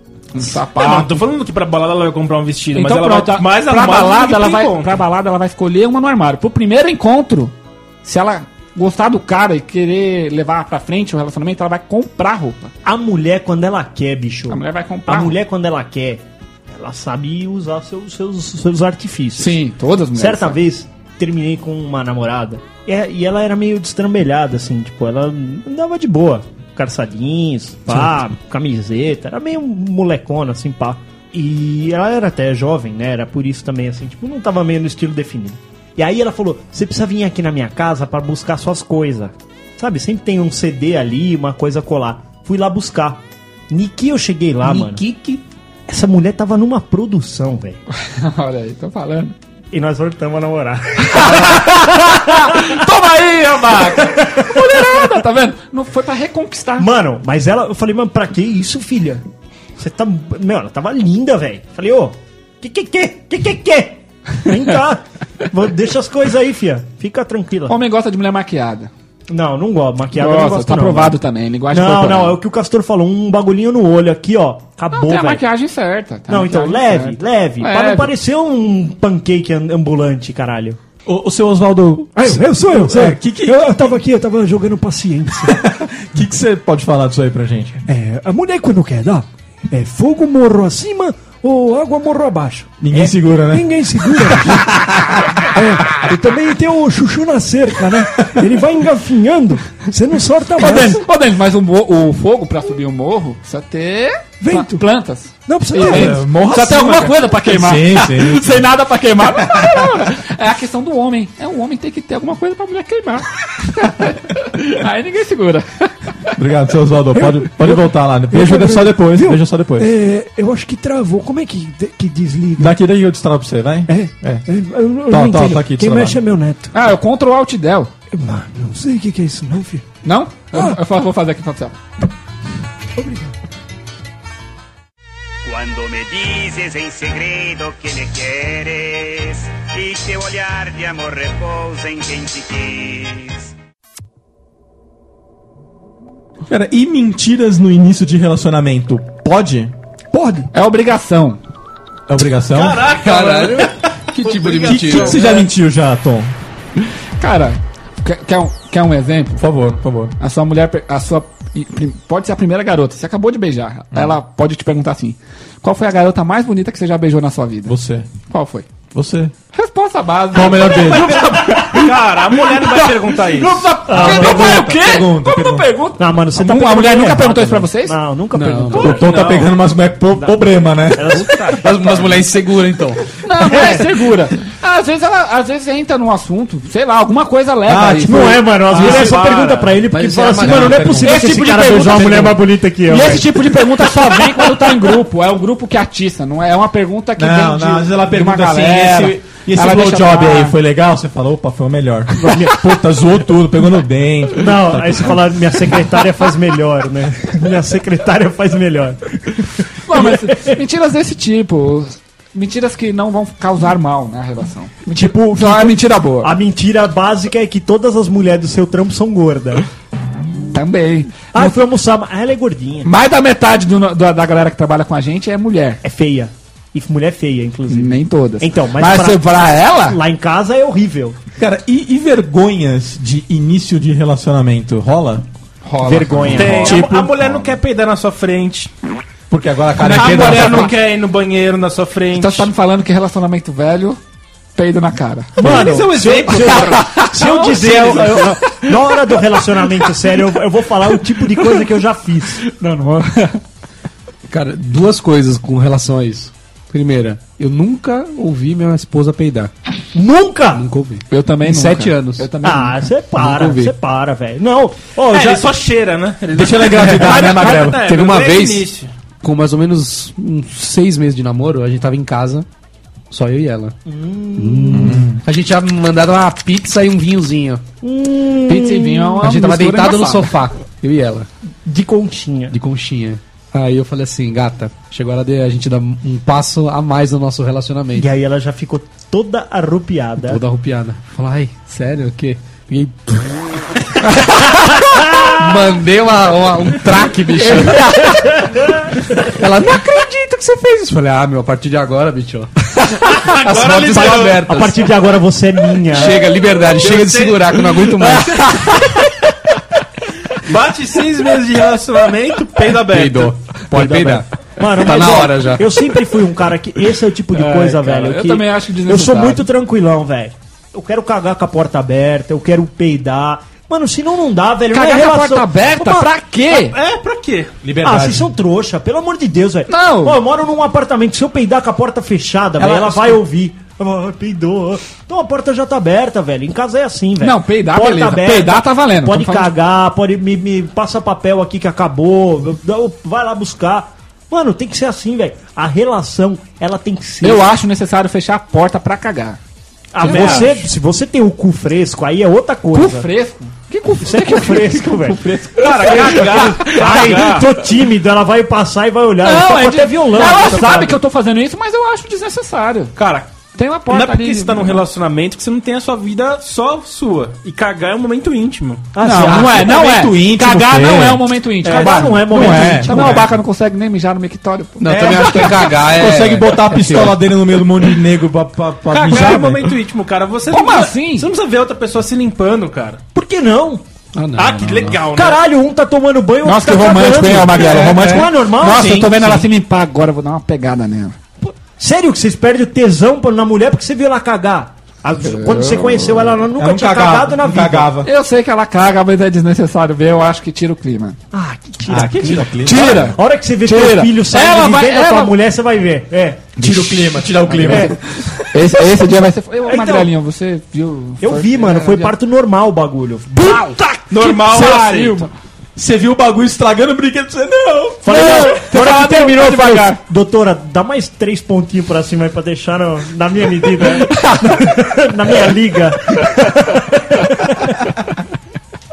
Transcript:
Não, não sapato. tô falando que pra balada ela vai comprar um vestido, então mas ela pronto, vai mais pra, arrumada do que balada, ela pro vai, encontro. pra balada ela vai escolher uma no armário. Pro primeiro encontro, se ela gostar do cara e querer levar pra frente o relacionamento, ela vai comprar roupa. A mulher, quando ela quer, bicho. A mulher vai comprar A mulher, quando ela quer, ela sabe usar seus, seus, seus artifícios. Sim, todas as mulheres Certa sabem. vez, terminei com uma namorada. E, é- e ela era meio destrambelhada, assim. Tipo, ela andava de boa. Calçadinhos, pá, camiseta. Era meio molecona, assim, pá. E ela era até jovem, né? Era por isso também, assim. Tipo, não tava meio no estilo definido. E aí ela falou, você precisa vir aqui na minha casa pra buscar suas coisas. Sabe, sempre tem um CD ali, uma coisa a colar. Fui lá buscar. Niki, eu cheguei Ah, lá, mano. que... Essa mulher tava numa produção, velho. Olha aí, tô falando. E nós voltamos a namorar. Toma aí, abaca! Mulherada, tá vendo? Não foi pra reconquistar. Mano, mas ela, eu falei, mano, pra que isso, filha? Você tá. Meu, ela tava linda, velho. Falei, ô, que que que? Que que que? Vem cá. Vou- Deixa as coisas aí, filha. Fica tranquila. Homem gosta de mulher maquiada. Não, não gosto. Maquiada eu não Gosta, gosto, tá não, provado mano. também, linguagem Não, corporal. não, é o que o Castor falou. Um bagulhinho no olho aqui, ó. Acabou, tem a velho. maquiagem certa. tá? tem a Não, então, maquiagem leve, certa. leve. Pra não Leve. parecer um pancake an- ambulante, caralho. O, o seu Oswaldo, Ah, eu, eu sou eu, sou É, eu. que que- eu. Eu tava aqui, eu tava jogando paciência. o que, que você pode falar disso aí pra gente? É, a mulher quando quer dar, é fogo morro acima ou água morro abaixo. Ninguém É? segura, né? Ninguém segura. bicho. é, e também tem o chuchu na cerca, né? Ele vai engafinhando, você não Tá solta Ô, mais. Denis, ô, Denis, mas o, mo- o fogo pra subir o morro precisa ter Vento. pla- plantas. Não precisa E ter ventos. vento. morro Precisa ter É, acima, alguma cara. coisa pra queimar. Sim, sim. Sem nada pra queimar. Não vai, não, cara. é a questão do homem. É o homem tem que ter alguma coisa pra mulher queimar. Aí ninguém segura. Obrigado, seu Oswaldo. Pode, pode voltar lá. Veja eu- só depois. Viu? Veja só depois. É, eu acho que travou. Como é que, que desliga? Daqui daí eu destravo pra você, vai? É, É. é, eu, eu Tá, não tá, entendo. tá aqui, Quem desabafo. mexe é meu neto. Ah, eu contra o alt del. Mano, não sei o que, que é isso, não, filho. Não? Eu, eu fa- vou fazer aqui assim, pra você. Cuando me dices en segredo que me quieres y que olhar de amor reposa en quien te quis. Cara, e mentiras no início de relacionamento? Pode? Pode. É obrigação. É obrigação? Caralho. Que tipo de Que, que que mentira? você já mentiu já, Tom? Cara, quer, quer um, quer um exemplo? Por favor, por favor. A sua mulher, per- a sua. e prim- Pode ser a primeira garota. Você acabou de beijar. Ah. Ela pode te perguntar assim: Qual foi a garota mais bonita que você já beijou na sua vida? Você. Qual foi? Você. Resposta básica. Qual o melhor beijo? Cara, a mulher não vai perguntar isso. Não precisa. Quem não vai o quê? Ah, pergunta, Como não pergunta? Ah, mano, você A mu- a mulher perguntando nunca errado, perguntou isso pra mano. vocês? Não, nunca Não. perguntou. O Tom tá pegando umas mulheres pro problema, né? As, as mulheres inseguras, então. Não, a mulher é segura. Às vezes ela às vezes entra num assunto, sei lá, alguma coisa leva. Ah, aí. tipo, Não é, mano. Às Ah, vezes só para. pergunta pra ele porque Mas fala é assim, amarelo, mano, não é pergunta. possível Esse que esse tipo de cara beijou uma pergunta- mulher mais bonita que eu. E velho. esse tipo de pergunta só vem quando tá em grupo. É um grupo que atiça, não é É uma pergunta que Não, vem não, às vezes ela de uma pergunta assim, galera. e esse, e esse Ela deixa blowjob pra- aí foi legal? Você fala, opa, foi o melhor. Puta, zoou tudo, pegou no dente. Não, aí você fala, minha secretária faz melhor, né? Minha secretária faz melhor. Não, mas mentiras desse tipo. Mentiras que não vão causar mal na relação. Tipo, só é mentira boa. A mentira básica é que todas as mulheres do seu trampo são gordas. Também. Ah, eu fui almoçar, mas ela é gordinha. Mais da metade do no- da, da galera que trabalha com a gente é mulher. É feia. E mulher feia, inclusive. Nem todas. Então, mas, Mas se pra ela? Lá em casa é horrível. Cara, e, e vergonhas de início de relacionamento? Rola? Rola. Vergonha. Tem. Rola. Tipo, a, a mulher não quer peidar na sua frente. porque agora a cara a é mulher quebrada. não quer ir no banheiro na sua frente. Então você tá me falando que relacionamento velho, peido na cara. Mano, Esse é um se eu- exemplo, se eu, cara. se eu Não, dizer, eu- sim, eu- eu- na hora do relacionamento sério, eu, eu vou falar o tipo de coisa que eu já fiz. Não, não. Cara, duas coisas com relação a isso. Primeira, eu nunca ouvi minha esposa peidar. Nunca? Nunca ouvi. Eu também Em nunca. sete anos. Eu também Ah, você para, Nunca ouvi. você para, velho. Não, ó, É, já- ele só cheira, né? Ah, Ele Deixa ela engravidar, né, Magrelo? É, Teve no uma mesmo vez, início. com mais ou menos uns seis meses de namoro, a gente tava em casa, só eu e ela. Hum. A gente já mandado uma pizza e um vinhozinho. Pizza e vinho é uma a gente tava mistura deitado no embaçada. sofá, eu e ela, de continha. de conchinha. Aí eu falei assim, gata, chegou a hora de a gente dar um passo a mais no nosso relacionamento. E aí ela já ficou toda arrupiada. Toda arrupiada. Falei, ai, sério, o quê? Peguei... Mandei uma- uma- um traque, bicho. Ela, não acredito que você fez isso. Falei, ah, meu, a partir de agora, bicho. As portas estão A abertas. partir de agora você é minha. Chega, liberdade, chega de segurar, que eu não aguento mais. Bate seis meses de relacionamento, peido aberto. Peidou. Pode peidar. Mano, tá mas na ó, hora já. Eu sempre fui um cara que. Esse é o tipo de Ai, coisa, cara, velho. eu que também acho Eu sou desnecessário. muito tranquilão, velho. Eu quero cagar com a porta aberta, eu quero peidar. Mano, se não não dá, velho. não Cagar é com a relação- porta aberta? Opa, Pra quê? É, pra quê? Ah, vocês são trouxa, pelo amor de Deus, velho. Não. Pô, eu moro num apartamento, se eu peidar com a porta fechada, velho, ela vai ouvir. Ah, peidou. Então a porta já tá aberta, velho. Em casa é assim, velho. Não, peidar, beleza. Peidar tá valendo. Pode Tamo falando- cagar, pode me, me passa papel aqui que acabou. eu- eu- Vai lá buscar. Mano, tem que ser assim, velho. A relação, ela tem que ser. Eu acho necessário fechar a porta pra cagar. Ah, eu você, se você tem o cu fresco, aí é outra Cu coisa. fresco? Que cu Você é cu fresco, velho. Cara, cagar. Ai, tô tímido, ela vai passar e vai olhar. eu toco Não, é até de... violão. Ela eu sabe tô tocando. que eu tô fazendo isso, mas eu acho desnecessário. Cara, Tem uma não porta é porque ali- você tá né? num relacionamento que você não tem a sua vida só sua. E cagar é um momento íntimo. Ah, Não, você não acha? é, não é. momento íntimo, Cagar Fê. não é um momento íntimo. Cagar não é momento é. íntimo. Não, É. o Baca não consegue nem mijar no mictório. pô. Não, eu também acho que cagar é... Consegue botar a pistola dele no meio do monte de negro pra, pra, pra Cagar mijar, é um velho? momento íntimo, cara. Você Como não precisa, assim? Você não precisa ver outra pessoa se limpando, cara. Por que não? Ah, não, ah, não, que não. legal, né? Caralho, um tá tomando banho, o Nossa, outro que tá romântico, hein, cagando. ó, Magrela? Romântico. Não é normal? Nossa, eu Sim, tô vendo ela sim. se limpar agora, eu vou dar uma pegada nela. Sério que vocês perdem o tesão por- na mulher porque você viu ela cagar? A- Quando você conheceu ela, ela nunca É. Ela não tinha cagava, cagado na não vida. cagava. Eu sei que ela caga, mas é desnecessário ver, eu acho que tira o clima. Ah, que tira. que tira. Tira! A hora que você vê Tira. teu filho saindo Ela de vai- dentro da tua ela- mulher, você vai ver. É. Tira o clima, tira o clima. É. Esse, esse dia vai ser. Eu, Magrelinho, você viu. Então, é, Eu vi, mano. Foi parto normal o bagulho. Ah, Puta! Normal, eu aceito. assim. mano. Você viu o bagulho estragando o brinquedo, você não. Falei, Não, não, foi hora lá, que terminou, eu pode falei, pagar. doutora, dá mais três pontinhos pra cima aí pra deixar no- na minha medida. né?" na minha liga.